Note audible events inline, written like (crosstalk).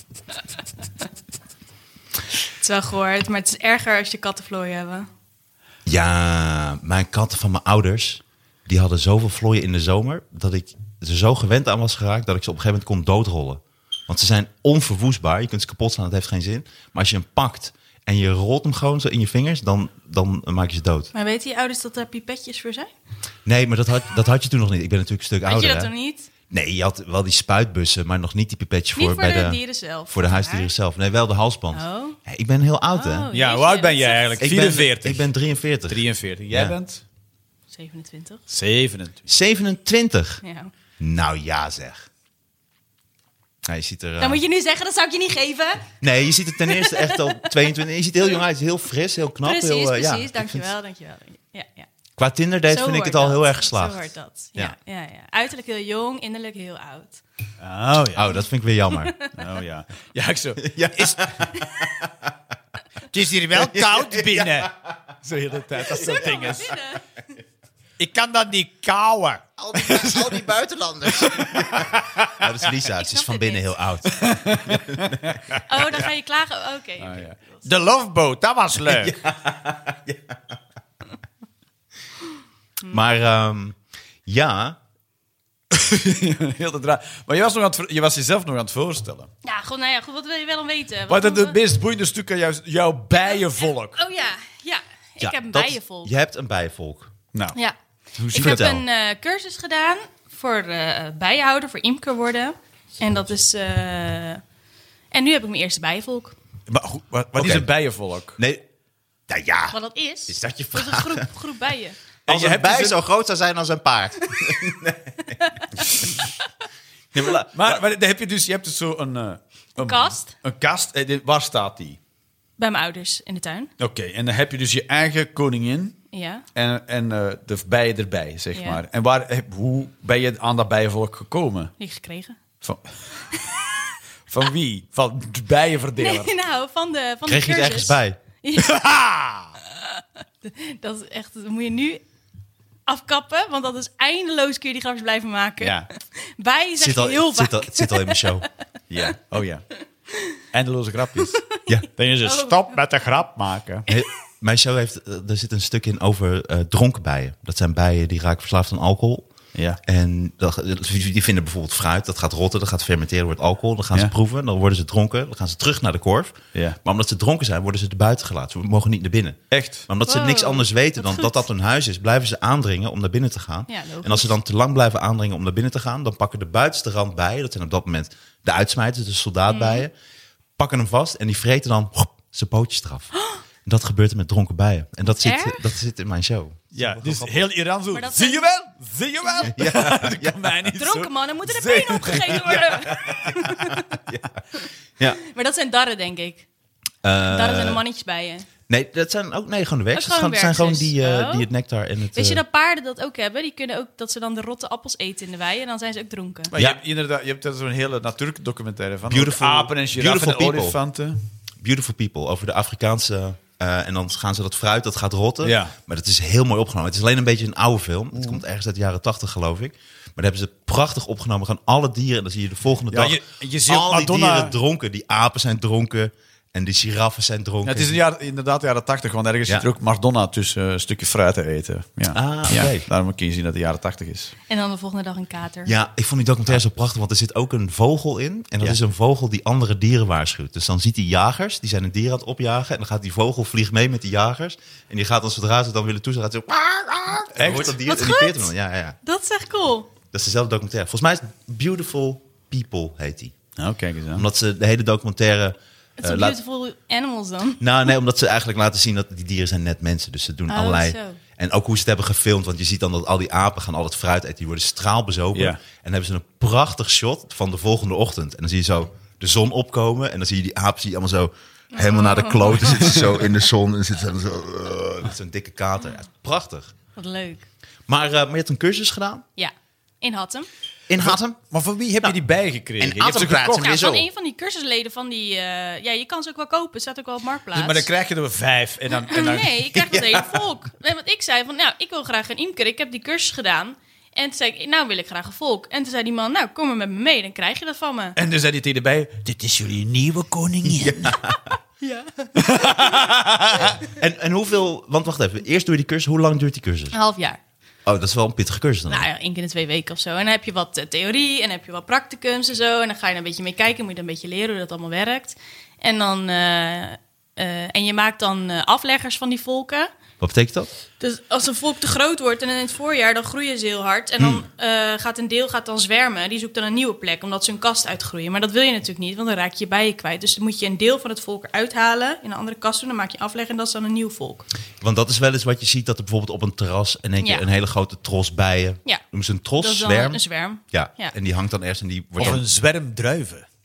Het is wel gehoord, maar het is erger als je kattenvlooien hebben. Ja, mijn katten van mijn ouders, die hadden zoveel vlooien in de zomer... dat ik ze zo gewend aan was geraakt dat ik ze op een gegeven moment kon doodrollen. Want ze zijn onverwoestbaar. Je kunt ze kapot slaan, dat heeft geen zin. Maar als je hem pakt en je rolt hem gewoon zo in je vingers... dan, dan maak je ze dood. Maar weten je ouders dat daar pipetjes voor zijn? Nee, maar dat had, dat had je toen nog niet. Ik ben natuurlijk een stuk Weet je ouder. dat hè? nog niet? Nee, je had wel die spuitbussen, maar nog niet die pipetjes voor, Niet voor bij de dieren zelf, Voor de maar- huisdieren zelf. Nee, wel de halsband. Oh. Hey, ik ben heel oud, hè? Oh, Ja, hoe jeetje, oud ben dat jij is- eigenlijk? Ik ben- 44. ik ben 43. 43. Jij Ja. bent? 27. 27. 27. Ja. Nou ja, zeg. Ja, je ziet er, eh, Dan moet je nu zeggen, dat zou ik je niet geven. Nee, je ziet er ten eerste echt (laughs) al 22. Je ziet er heel jong uit, heel fris, heel knap. precies, heel, eh, precies. ja, ik dankjewel, vind- dankjewel. dankjewel. Ja, ja. qua Tinder-date Zo vind ik hoort het al dat. heel erg Zo hoort geslaagd. dat. Ja. Ja, ja, Uiterlijk heel jong, innerlijk heel oud. Oh ja. Oh, dat vind ik weer (laughs) jammer. Oh ja. Ja, ik (laughs) zo. (laughs) Is... Het is hier wel koud binnen. (laughs) Zo de hele tijd, dat soort dingen. Binnen. (laughs) Ik kan dat niet kauwen. al, die, buitenlanders. (laughs) Nou, dat is Lisa, ze is snap van het binnen niet. heel oud. (laughs) Oh, dan ga je klagen. Oh, Oké. oké. ja. De loveboat, dat was leuk. (laughs) Hmm. Maar ehm, ja, Heel de draai. Maar je was, nog aan het, ver- je was jezelf nog aan het voorstellen. Ja, goed, nou ja, goed, wat wil je wel dan weten? Wat is dan- het meest boeiende stuk aan jou, jouw bijenvolk? Oh ja, ja. Ik ja, heb een dat- bijenvolk. Je hebt een bijenvolk. Nou, Ja. Hoe Ik ziet heb het een eh, cursus gedaan voor eh, bijenhouder, voor imker worden. En dat is... eh, En nu heb ik mijn eerste bijenvolk. maar goed, wat, wat is Oké. een bijenvolk? Nee, nou ja. Wat dat is, Is dat je dat is een vraag? groep, groep bijen. En Als je een hebt bij dus een- zo groot zou zijn als een paard. (laughs) nee. maar la- Maar, maar dan heb je dus, je hebt dus zo een... eh, een Kast. Een kast. Eh, dit- Waar staat die? Bij mijn ouders in de tuin. Oké, en dan heb je dus je eigen koningin. Ja. En, en eh, de bijen erbij, zeg Ja. maar. En waar, heb- hoe ben je aan dat bijenvolk gekomen? Die gekregen. Van, (laughs) van wie? Van de bijenverdeler. Nee, nou, van de van Kreeg de je het ergens cursus. bij? (laughs) Dat is echt, dat moet je nu afkappen, want dat is eindeloos kun je die grapjes blijven maken. Ja. Bijen Het zeg zit, je al, heel het, vaak. zit al, het zit al in mijn (laughs) show. Ja. Oh ja. Eindeloze grapjes. Ja. Dan is het Oh. stop Dus met de grap maken. He- Mijn show heeft, eh, er zit een stuk in over eh, dronken bijen. Dat zijn bijen die raken verslaafd aan alcohol. Ja. En dat- die vinden bijvoorbeeld fruit, dat gaat rotten, dat gaat fermenteren, wordt alcohol. Dan gaan ze Ja. proeven, dan worden ze dronken, dan gaan ze terug naar de korf. Ja. Maar omdat ze dronken zijn, worden ze er buiten gelaten. Ze mogen niet naar binnen. Echt? Maar omdat ze Wow, niks anders weten wat dan goed. dat dat hun huis is, blijven ze aandringen om naar binnen te gaan. Ja, logisch. en als ze dan te lang blijven aandringen om naar binnen te gaan, dan pakken de buitenste rand bijen, dat zijn op dat moment de uitsmijters, de Mm. soldaatbijen, pakken hem vast en die vreten dan hop, zijn pootjes (gasps) eraf. En Dat gebeurt er met dronken bijen. En dat zit, Echt? dat zit in mijn show. Ja, dus heel Iran zo. Maar dat Zie zijn- je wel? Zie je wel? Ja. (laughs) Dat kan mij niet Dronken zo. mannen moeten de benen opgegeten worden. Ja. Maar dat zijn darren, denk ik. Eh, Darren zijn de mannetjes bijen. Nee, dat zijn ook nee, gewoon de werksters. Oh, gewoon Het zijn gewoon die, werksters. eh, Oh. die het nectar en het... Weet je eh, dat paarden dat ook hebben? Die kunnen ook dat ze dan de rotte appels eten in de wei en dan zijn ze ook dronken. Maar Ja. je hebt inderdaad, je hebt daar zo'n hele natuurdocumentaire van. Beautiful- Beautiful, apen en giraffen en beautiful people. olifanten. Beautiful People over de Afrikaanse... eh, en dan gaan ze dat fruit, dat gaat rotten. Ja. Maar dat is heel mooi opgenomen. Het is alleen een beetje een oude film. Het komt ergens uit de jaren tachtig, geloof ik. Maar daar hebben ze het prachtig opgenomen. Gaan alle dieren, en dan zie je de volgende Ja, dag... je- je ziet al die Madonna- dieren dronken. Die apen zijn dronken. En die giraffen zijn dronken. Ja, het is een jaar, inderdaad de jaren tachtig, want ergens Ja. zit er ook Madonna tussen eh, stukken fruit te eten. Ja. Ah, ja, oké. daarom kun je zien dat het jaren tachtig is. En dan de volgende dag een kater. Ja, ik vond die documentaire zo prachtig, want er zit ook een vogel in. En dat Ja. is een vogel die andere dieren waarschuwt. Dus dan ziet die jagers, die zijn een dier aan het opjagen. En dan gaat die vogel vliegt mee met die jagers. En die gaat dan, zodra ze dan willen toezien, gaat ze... zo- En dan Echt? hoort dat dier Wat en die peert goed. hem dan. Ja, ja, ja. Dat is echt cool. Dat is dezelfde documentaire. Volgens mij is het Beautiful People, heet die. Nou, kijk eens aan. Omdat ze de hele documentaire... Het eh, zijn laat- beautiful animals dan. nou, nee, omdat ze eigenlijk laten zien dat die dieren zijn net mensen. Dus ze doen Oh, allerlei... zo. En ook hoe ze het hebben gefilmd. Want je ziet dan dat al die apen gaan al het fruit eten. Die worden straalbezopen. Ja. En dan hebben ze een prachtig shot van de volgende ochtend. En dan zie je zo de zon opkomen. En dan zie je die apen zie je allemaal zo helemaal Oh. naar de (laughs) kloten. Zitten ze zo in de zon. En zitten ze dan zo... eh, met zo'n dikke kater. Ja, prachtig. Wat leuk. Maar, eh, maar je hebt een cursus gedaan Ja, in Hattem. in Hattem. Maar van wie heb je die bijgekregen? en Je hebt ze Atempraat gekocht. zijn Ja, Wieso? van een van die cursusleden van die... eh, ja, je kan ze ook wel kopen. Het staat ook wel op Marktplaats. Dus, maar dan krijg je er vijf. En dan, (laughs) en nou- dan, Nee, ik krijg dat hele volk. Nee, want ik zei van, nou, ik wil graag een imker. Ik heb die cursus gedaan. En toen zei ik, nou wil ik graag een volk. En toen zei die man, nou, kom maar met me mee. Dan krijg je dat van me. en dan zei die tegen erbij, dit is jullie nieuwe koningin. Ja. En, en hoeveel... Want wacht even. Eerst doe je die cursus. Hoe lang duurt die cursus? Een half jaar. Oh, dat is wel een pittige cursus dan. Nou ja, één keer in de twee weken of zo. En dan heb je wat eh, theorie en heb je wat practicums en zo. En dan ga je er een beetje mee kijken. Moet je dan een beetje leren hoe dat allemaal werkt. En dan... eh, eh, en je maakt dan eh, afleggers van die volken. Wat betekent dat? Dus als een volk te groot wordt en in het voorjaar, dan groeien ze heel hard. En dan Hmm. eh, gaat een deel gaat dan zwermen. Die zoekt dan een nieuwe plek, omdat ze hun kast uitgroeien. Maar dat wil je natuurlijk niet, want dan raak je je bijen kwijt. Dus dan moet je een deel van het volk eruit halen, in een andere kast doen. Dan maak je afleg en dat is dan een nieuw volk. Want dat is wel eens wat je ziet, dat er bijvoorbeeld op een terras... in één keer Ja. een hele grote tros bijen... Ja. Noemen ze een dat tros, is dan zwerm? een zwerm. ja. Ja. en die hangt dan ergens en die wordt Of dan een zwerm druiven.